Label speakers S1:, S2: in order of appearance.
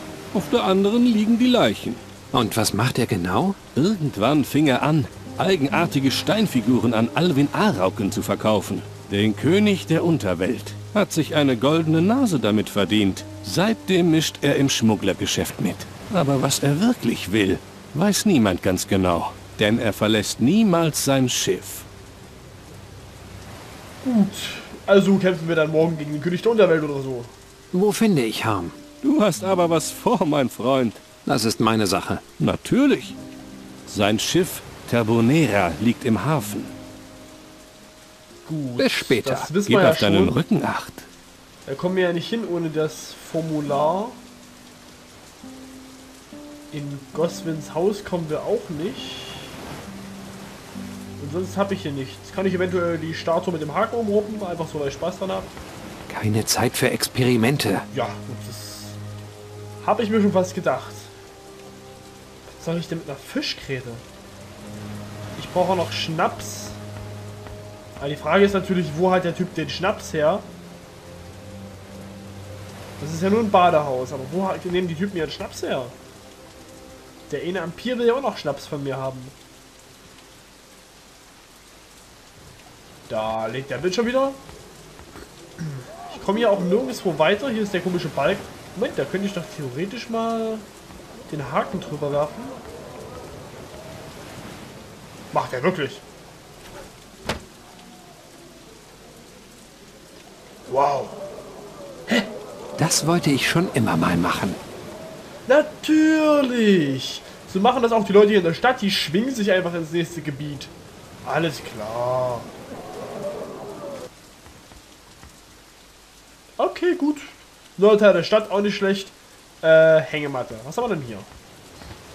S1: auf der anderen liegen die Leichen.
S2: Und was macht er genau?
S1: Irgendwann fing er an, eigenartige Steinfiguren an Alwin Arauken zu verkaufen. Den König der Unterwelt hat sich eine goldene Nase damit verdient. Seitdem mischt er im Schmugglergeschäft mit. Aber was er wirklich will, weiß niemand ganz genau. Denn er verlässt niemals sein Schiff.
S3: Gut. Also kämpfen wir dann morgen gegen den König der Unterwelt oder so.
S2: Wo finde ich Harm?
S1: Du hast aber was vor, mein Freund.
S2: Das ist meine Sache.
S1: Natürlich. Sein Schiff Terbonera liegt im Hafen.
S3: Gut.
S2: Bis später.
S3: Das wissen
S1: Gib
S3: wir ja
S1: auf deinen
S3: schon.
S1: Rücken acht.
S3: Da kommen wir ja nicht hin ohne das Formular. In Goswins Haus kommen wir auch nicht. Und sonst habe ich hier nichts. Kann ich eventuell die Statue mit dem Haken umruppen? Einfach so, weil ich Spaß dran habe.
S2: Keine Zeit für Experimente.
S3: Ja, gut, das habe ich mir schon fast gedacht. Was soll ich denn mit einer Fischgräte? Ich brauche auch noch Schnaps. Aber die Frage ist natürlich, wo hat der Typ den Schnaps her? Das ist ja nur ein Badehaus, aber wo nehmen die Typen ihren Schnaps her? Der eine Ampir will ja auch noch Schnaps von mir haben. Da legt der Bild schon wieder. Ich komme hier auch nirgendwo weiter. Hier ist der komische Balk. Moment, da könnte ich doch theoretisch mal den Haken drüber werfen. Macht er wirklich. Wow.
S2: Das wollte ich schon immer mal machen.
S3: Natürlich. So machen das auch die Leute hier in der Stadt. Die schwingen sich einfach ins nächste Gebiet. Alles klar. Okay, gut. Neuer Teil der Stadt, auch nicht schlecht. Äh, Hängematte. Was haben wir denn hier?